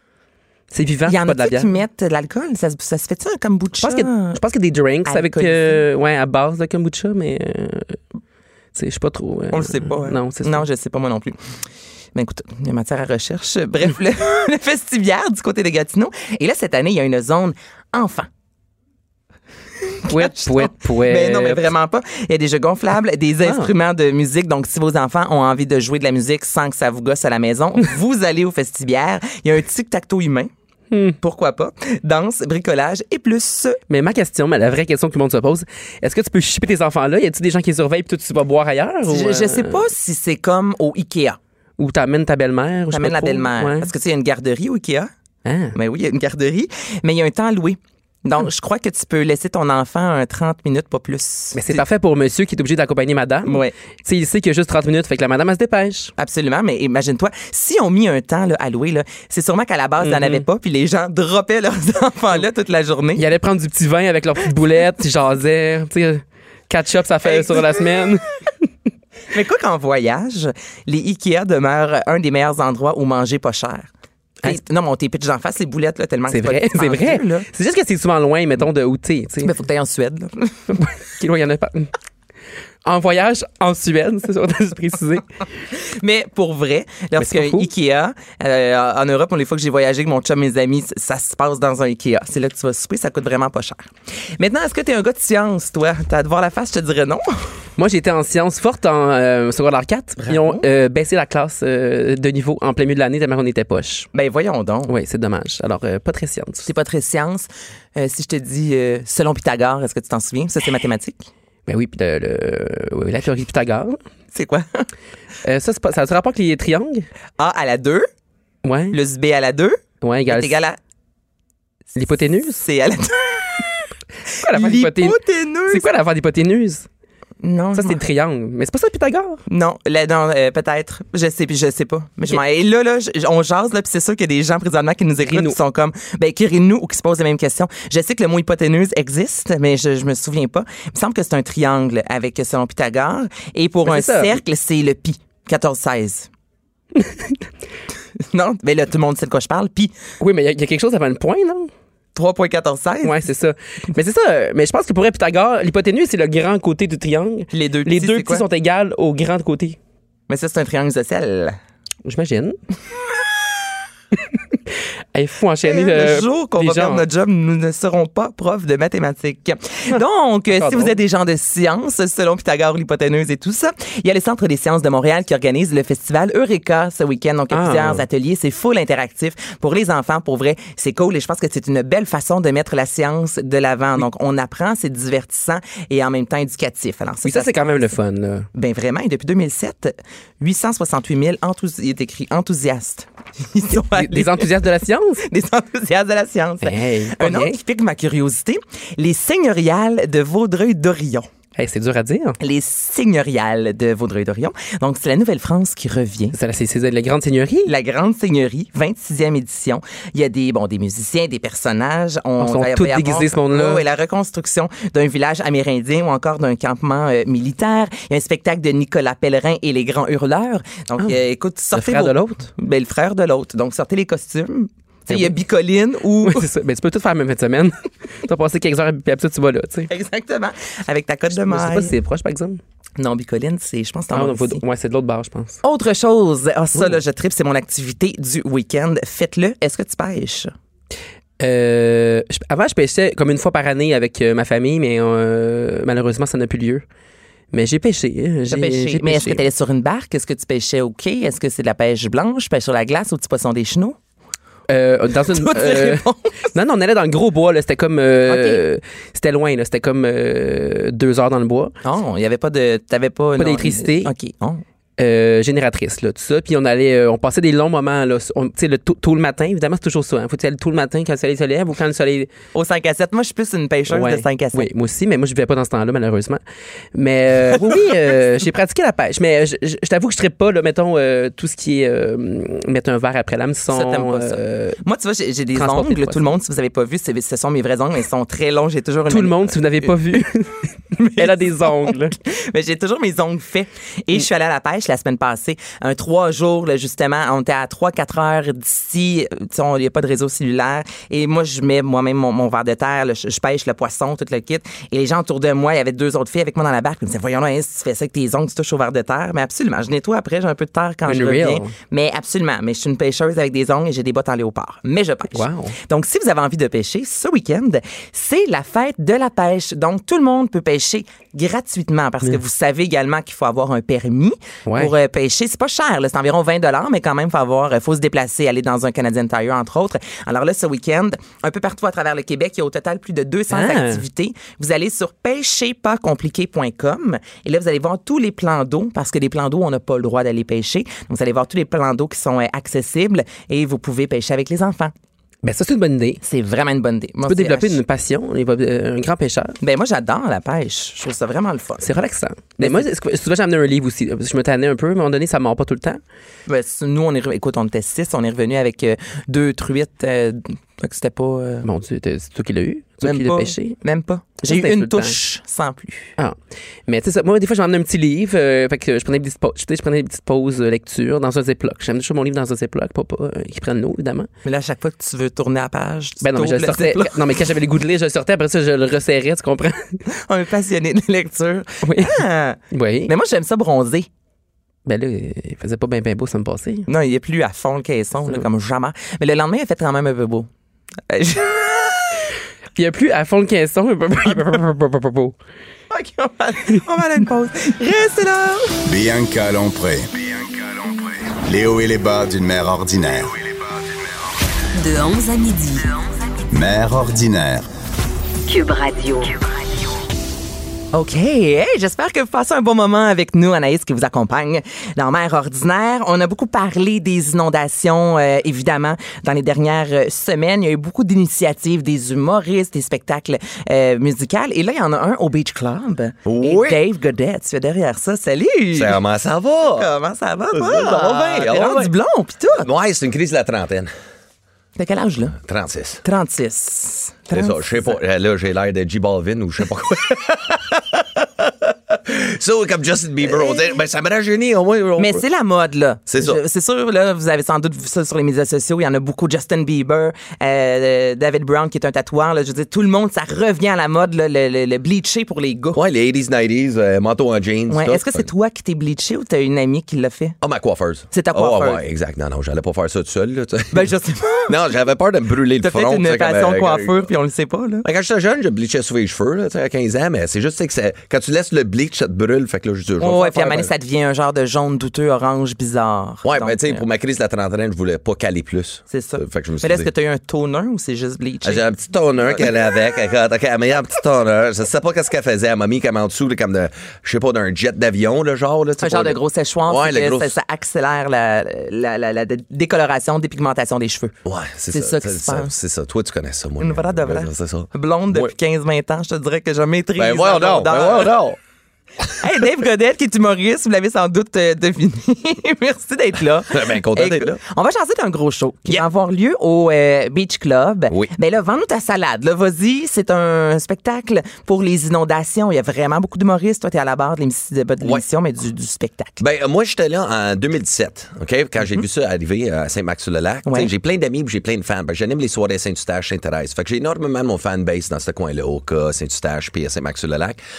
C'est vivant, Il y c'est en pas de a la qui bière. qui mettent de l'alcool. Ça, se- ça se fait-tu un kombucha? Je pense, que, je pense que des drinks avec. Alcoolisé. euh, ouais, à base de kombucha, mais. euh, tu sais, je suis pas trop. euh, On le sait pas. hein. Non, c'est ça. Non, je le sais pas moi non plus. Mais écoute, il y a matière à recherche. Bref, le, le festiviaire du côté de Gatineau. Et là, cette année, il y a une zone enfant. Pouette, pouette, pouette. Mais Ben non, mais vraiment pas. Il y a des jeux Ah. gonflables, des instruments de musique. Donc, si vos enfants ont envie de jouer de la musique sans que ça vous gosse à la maison, vous allez au festibiaire. Il y a un tic-tac-toe humain. Hmm. Pourquoi pas? Danse, bricolage et plus. Mais ma question, mais la vraie question que tout le monde se pose, est-ce que tu peux chipper tes enfants là? Y a-t-il des gens qui les surveillent puis toi, tu vas boire ailleurs? ou, Je, je euh, sais pas si c'est comme au Ikea. Ou t'amènes ta belle-mère? ou je sais T'amènes pas la trop. belle-mère. Ouais. Parce que tu sais, Ben il y a une garderie au Ikea. Ah. Mais oui, il y a une garderie. Mais il y a un temps loué. Donc, Hmm. je crois que tu peux laisser ton enfant un 30 minutes, pas plus. Mais c'est parfait pour monsieur qui est obligé d'accompagner madame. Ouais. Tu sais, il sait qu'il y a juste 30 minutes, fait que la madame, elle se dépêche. Absolument, mais imagine-toi, si on mis un temps là, à louer, là, c'est sûrement qu'à la base, il n'y en avait pas, puis les gens droppaient leurs enfants là toute la journée. Il allait prendre du petit vin avec leur petite boulette, ils jasaient, tu sais, catch-up, ça fait sur la semaine. Mais quoi qu'en voyage, les IKEA demeurent un des meilleurs endroits où manger pas cher. Hey, non, mais on t'est pitch d'en face, les boulettes, là, tellement que C'est pas vrai, c'est vrai. dispendieux, là. C'est juste que c'est souvent loin, mettons, de où t'es, tu sais. Mais faut que t'ailles en Suède, là. Qui loin, il y en a pas. En voyage en Suède, c'est sûr de se préciser. Mais pour vrai, lorsque c'est pas fou. Ikea, euh, en Europe, les fois que j'ai voyagé avec mon chum, mes amis, ça se passe dans un Ikea. C'est là que tu vas souper, ça coûte vraiment pas cher. Maintenant, est-ce que t'es un gars de science, toi? T'as de voir la face, je te dirais non. Moi, j'étais en sciences fortes en euh, secondaire 4. Ils ont euh, baissé la classe euh, de niveau en plein milieu de l'année tellement qu'on était poche. Ben voyons donc. Oui, c'est dommage. Alors, euh, pas très science. C'est pas très science. Euh, si je te dis euh, selon Pythagore, est-ce que tu t'en souviens? Ça, c'est mathématique. Ben oui, puis le- le- oui, la théorie de Pythagore. C'est quoi? Euh, ça, c'est pas- ça a du rapport avec les triangles? A à la 2, Ouais. plus B à la 2, ouais, est égal. égal à L'hypoténuse? C à la 2. C'est quoi l'affaire d'hypoténuse? C'est quoi l'affaire d'hypoténuse? Non, Ça, c'est le triangle. Mais c'est pas ça, Pythagore? Non, là, non, euh, peut-être. Je sais, puis je sais pas. Mais je m'en- Et là, là, je- on jase, là, puis c'est sûr qu'il y a des gens présentement qui nous écrivent Rient-nous. qui sont comme, ben, qui rient de nous ou qui se posent les mêmes questions. Je sais que le mot hypoténuse existe, mais je, je me souviens pas. Il me semble que c'est un triangle avec euh, selon Pythagore. Et pour Ben, un c'est ça. cercle, c'est le pi. 14-16. non, mais là, tout le monde sait de quoi je parle. Pi. Oui, mais il y a- il y, a quelque chose avant le point, non? 3.14-16. Ouais, c'est ça. Mais c'est ça. euh, Mais je pense que pour vrai, Pythagore, l'hypoténuse, c'est le grand côté du triangle. Puis les deux Les petits, deux c'est quoi? petits sont égales au grand côté. Mais ça, c'est un triangle social. J'imagine. Il faut enchaîner le euh, jour qu'on les va gens. perdre notre job, nous ne serons pas profs de mathématiques. Donc, euh, si Pardon. vous êtes des gens de sciences, selon Pythagore, l'hypoténuse et tout ça, il y a le Centre des sciences de Montréal qui organise le festival Eureka ce week-end. Donc, il y a Ah. plusieurs ateliers. C'est full interactif pour les enfants. Pour vrai, c'est cool et je pense que c'est une belle façon de mettre la science de l'avant. Donc, on apprend, c'est divertissant et en même temps éducatif. Alors, Oui, ça, c'est quand même le fun, là. ben vraiment, et depuis 2007, 868 000 enthousi- il est écrit enthousiastes. Ils sont Des, des allés- enthousiastes de la science? des enthousiastes de la science. Ben, hey, pas un autre bien. qui pique ma curiosité, les seigneuriales de Vaudreuil-Dorion. Hey, c'est dur à dire. Les seigneuriales de Vaudreuil-Dorion. Donc, c'est la Nouvelle-France qui revient. C'est la- C'est c'est les grandes seigneuries. La Grande Seigneurie, 26e édition. Il y a des, bon, des musiciens, des personnages. On Ils sont va- va tous y avoir- déguisés, ce monde-là. Oh, et la reconstruction d'un village amérindien ou encore d'un campement euh, militaire. Il y a un spectacle de Nicolas Pellerin et les Grands Hurleurs. Donc, euh, écoute, sortez Ah, frère vos- de l'autre? Ben, le frère de l'autre. Donc, sortez les costumes. Tu sais, Eh Il y a oui. Bicoline ou... Oui, c'est ça. Mais tu peux tout faire la même fin de semaine. tu vas passer quelques heures, puis après ça, tu vas là, tu sais. Exactement. Avec ta cote de Je sais maille. pas si c'est proche, par exemple. Non, bicoline, c'est, je pense, que Ah, t'en non, vas faut- ici. ouais, c'est de l'autre barre, je pense. Autre chose, ah, ça, là, je tripe, c'est mon activité du week-end. Faites-le. Est-ce que tu pêches? Euh, je- avant, je pêchais comme une fois par année avec euh, ma famille, mais euh, malheureusement, ça n'a plus lieu. Mais j'ai pêché. hein. J'ai j'ai Mais est-ce que pêché. tu allais sur une barque? Est-ce que tu pêchais au quai? Est-ce que c'est de la pêche blanche, pêche sur la glace au petit poisson des chenaux? Euh, dans une Toutes les réponses. non non on allait dans le gros bois là c'était comme euh, c'était loin là c'était comme euh, deux heures dans le bois Non, Oh, il n'y avait pas de. T'avais pas. non, d'électricité. OK. oh. Euh, génératrice là tout ça puis on allait euh, on passait des longs moments là On- tu sais le tôt, tôt le matin évidemment c'est toujours ça hein. faut aller tout le matin quand le soleil se lève ou quand le soleil Au 5 à 7. Moi, je suis plus une pêcheuse Ouais. de 5 à 7. Oui, moi aussi, mais moi, je vivais pas dans ce temps-là, malheureusement. Mais euh, oui, oui, euh, j'ai pratiqué la pêche. Mais je, je- je t'avoue que je ne pas, là, mettons, euh, tout ce qui est euh, mettre un verre après l'âme sans. euh, Ça, t'aimes pas ça. Moi, tu vois, j'ai j'ai des Transporter ongles. le Tout le monde, si vous avez pas vu, c'est- ce sont mes vrais ongles. mais Ils sont très longs. J'ai toujours une tout le manie- monde, si vous n'avez pas vu, elle a des ongles. Mais j'ai toujours mes ongles faits. Et je suis allée à la pêche la semaine passée. Un trois jours, là, justement. On était à 3-4 heures d'ici. Tu sais, on- Il n'y a pas de réseau cellulaire. Et moi, je mets moi-même mon, mon verre de terre. là. je, je pêche le poisson, tout le kit. Et les gens autour de moi, il y avait deux autres filles avec moi dans la barque. Ils me disaient, voyons là, hein, si tu fais ça avec tes ongles, tu touches au verre de terre. Mais absolument. Je nettoie après. J'ai un peu de terre quand je Unreal. reviens. Mais absolument. Mais je suis une pêcheuse avec des ongles et j'ai des bottes en léopard. Mais je pêche. Wow. Donc, si vous avez envie de pêcher ce week-end, c'est la fête de la pêche. Donc, tout le monde peut pêcher gratuitement parce que vous savez également qu'il faut avoir un permis Ouais. pour euh, pêcher. C'est pas cher, là. c'est environ 20 mais quand même, faut avoir, euh, faut se déplacer, aller dans un Canadian Tire, entre autres. Alors là, ce week-end, un peu partout à travers le Québec, il y a au total plus de 200 Ah. activités. Vous allez sur pêcherpascompliqué.com et là, vous allez voir tous les plans d'eau parce que les plans d'eau, on n'a pas le droit d'aller pêcher. Donc, vous allez voir tous les plans d'eau qui sont euh, accessibles et vous pouvez pêcher avec les enfants. Ben, ça, c'est une bonne idée. Ah, C'est vraiment une bonne idée. Tu peux développer une passion, on est pas- euh, un grand pêcheur. Ben moi j'adore la pêche. Je trouve ça vraiment le fun. C'est relaxant. Mais moi, c'est- souvent, j'ai amené un livre aussi. Parce que je me tannais un peu, mais à un moment donné, ça ne mord pas tout le temps. Ben, c'est- nous on est re- écoute on était six, on est revenu avec euh, deux truites. euh, fait que c'était pas. euh, Mon Dieu, t'es- c'est toi qui l'as eu. C'est toi même qui pas. l'as pêché. Même pas. Ça, J'ai eu c'est une insultant. touche sans plus. Ah. Mais tu sais, ça, moi, des fois, je m'emmenais un petit livre. euh, fait que je prenais des petites pauses, tu sais, je prenais des petites pauses euh, lecture dans un Ziploc. J'aime toujours mon livre dans un Ziploc, pas, pas euh, qui prennent l'eau, évidemment. Mais là à chaque fois que tu veux tourner la page, tu Ben non, mais je tournes le le sortais. Ziploc. Non, mais quand j'avais les goûts de lire, je le sortais. Après ça, je le resserrais, tu comprends? on est passionné de lecture. Oui. Ah! Oui. Mais moi j'aime ça bronzer. Ben là, il faisait pas bien, bien beau, ça me passait. Non, il est plus à fond le caisson, là, comme jamais. Mais le lendemain, il a fait quand même un peu beau. Euh, je- Puis il y a plus à fond le caisson. il y a pas- Ok, on va, on va aller à une pause. Restez là! Bianca Lompré. Les hauts et les bas d'une mère ordinaire. De 11 à midi. Mère ordinaire. Cube Radio. OK, hey, j'espère que vous passez un bon moment avec nous, Anaïs, qui vous accompagne dans Mère Ordinaire. On a beaucoup parlé des inondations, euh, évidemment, dans les dernières euh, semaines. Il y a eu beaucoup d'initiatives, des humoristes, des spectacles euh, musicaux. Et là, il y en a un au Beach Club. Oui. Et Dave Godet, tu es derrière ça. Salut! Comment ça va? Comment ça va, Ça toi? Ah, va bien, Ah, T'es ça va rendu bien. blond, pis tout. Ouais, c'est une crise de la trentaine. T'as quel âge, là? 36. 36. C'est ça, je 36. sais pas. Euh, Là, j'ai l'air de J Balvin ou je sais pas quoi. ça, ou comme Justin Bieber, on dit, ben, ça me rajeunit au moins. on Mais peut- c'est la mode, là. C'est ça. Je- C'est sûr, là, vous avez sans doute vu ça sur les médias sociaux. Il y en a beaucoup. Justin Bieber, euh, David Brown, qui est un tatoueur. Là, je veux dire, tout le monde, ça revient à la mode, là, le, le- le bleaché pour les gars. Ouais, les 80s, 90s, euh, manteau en jeans. Ouais. tout. Est-ce que c'est toi qui t'es bleaché ou t'as une amie qui l'a fait? Ah, ma coiffeuse. C'est ta Ah, ouais, coiffeuse. ouais, exact. Non, non, j'allais pas faire ça tout seul. Là, tu sais. Ben, je sais pas. non, j'avais peur de me brûler le T'as front. peut-être tu une sais, comme, passion euh, coiffure, puis on le sait pas, là. Ben, quand j'étais jeune, je bleachais souvent les cheveux, là, tu sais, à 15 ans, mais c'est juste tu sais, que c'est- quand tu laisses le bleach, ça te brûle. Fait que là, je dis, je vais Ouais, faire ouais, puis à un faire- moment donné, ça devient un genre de jaune douteux, orange, bizarre. Ouais, Donc, ben, tu sais, euh, pour ma crise de la trentaine, je voulais pas caler plus. C'est ça. Fait que je me suis Mais là, est-ce dit- que t'as eu un toner ou c'est juste Ah, bleaché? J'ai un petit toner qu'elle avait avec. Écoute, OK, elle m'a mis un petit toner. Je sais pas qu'est-ce qu'elle faisait. Elle m'a mis comme en dessous, là, comme de, je sais pas, d'un jet d'avion, le genre. Là, tu sais, Un genre pour- de gros séchoir, Ouais, c'est le que gros- ça, ça accélère la, la, la- la dé- décoloration, dépigmentation des cheveux. Ouais, c'est C'est ça ça. qui C'est se ça, passe. C'est ça. Toi, tu connais ça, moi. Une là. vraie de vraie. C'est ça. Blonde depuis Ouais. 15-20 ans, je te dirais que je maîtrise. Ben, voyons la donc. Ben, rondeur. voyons donc. Hey, Dave Godette, qui est humoriste, vous l'avez sans doute euh, deviné. Merci d'être là. Ben, content d'être là. On va chanter d'un gros show qui va avoir lieu au euh, Beach Club. Oui. Ben là, vends-nous ta salade. Là, vas-y, c'est un spectacle pour les inondations. Il y a vraiment beaucoup d'humoristes. Toi, t'es à la barre de l'émission, de- de l'émission, mais du, du spectacle. Ben, euh, moi, j'étais là en 2017, OK? Quand j'ai vu ça arriver euh, à Saint-Max-sur-le-Lac, Mhm. Ouais. tu sais, j'ai plein d'amis puis j'ai plein de fans. Ben, J'anime les soirées à Saint-Eustache, Sainte-Thérèse. Fait que j'ai énormément de mon fanbase dans ce coin-là, Oka, Saint-Eustache, puis à Saint-Max-sur-le-Lac.